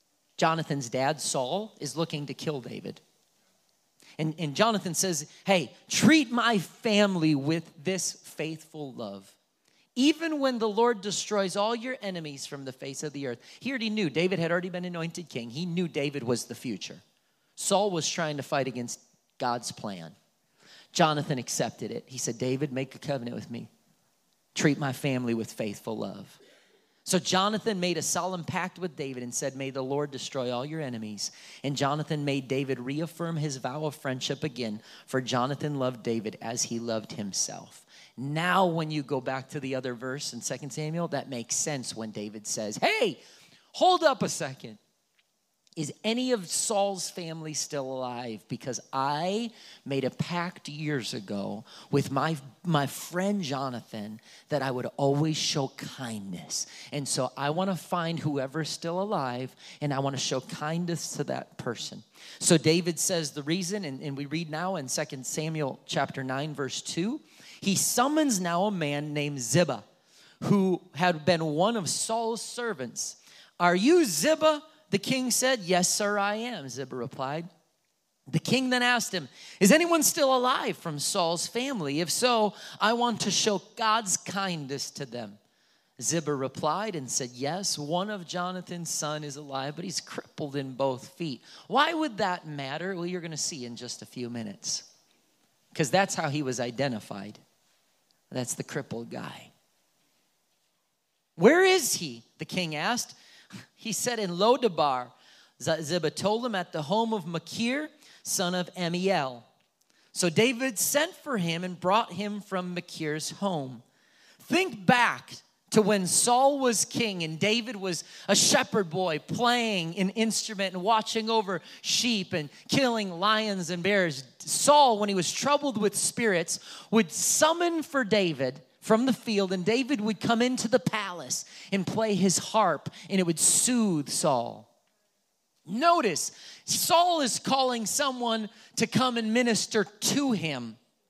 Jonathan's dad, Saul, is looking to kill David. And, and Jonathan says, Hey, treat my family with this faithful love. Even when the Lord destroys all your enemies from the face of the earth. He already knew David had already been anointed king. He knew David was the future. Saul was trying to fight against God's plan. Jonathan accepted it. He said, David, make a covenant with me. Treat my family with faithful love. So Jonathan made a solemn pact with David and said, May the Lord destroy all your enemies. And Jonathan made David reaffirm his vow of friendship again, for Jonathan loved David as he loved himself. Now, when you go back to the other verse in 2 Samuel, that makes sense when David says, Hey, hold up a second. Is any of Saul's family still alive? Because I made a pact years ago with my, my friend Jonathan that I would always show kindness. And so I want to find whoever's still alive and I want to show kindness to that person. So David says the reason, and, and we read now in 2 Samuel chapter 9, verse 2, he summons now a man named Ziba, who had been one of Saul's servants. Are you Ziba? The king said, Yes, sir, I am, Ziba replied. The king then asked him, Is anyone still alive from Saul's family? If so, I want to show God's kindness to them. Ziba replied and said, Yes, one of Jonathan's son is alive, but he's crippled in both feet. Why would that matter? Well, you're going to see in just a few minutes. Because that's how he was identified. That's the crippled guy. Where is he? The king asked. He said in Lodabar, Ziba told him at the home of Machir, son of Ammiel. So David sent for him and brought him from Machir's home. Think back to when Saul was king and David was a shepherd boy playing an instrument and watching over sheep and killing lions and bears. Saul, when he was troubled with spirits, would summon for David from the field, and David would come into the palace and play his harp, and it would soothe Saul. Notice, Saul is calling someone to come and minister to him.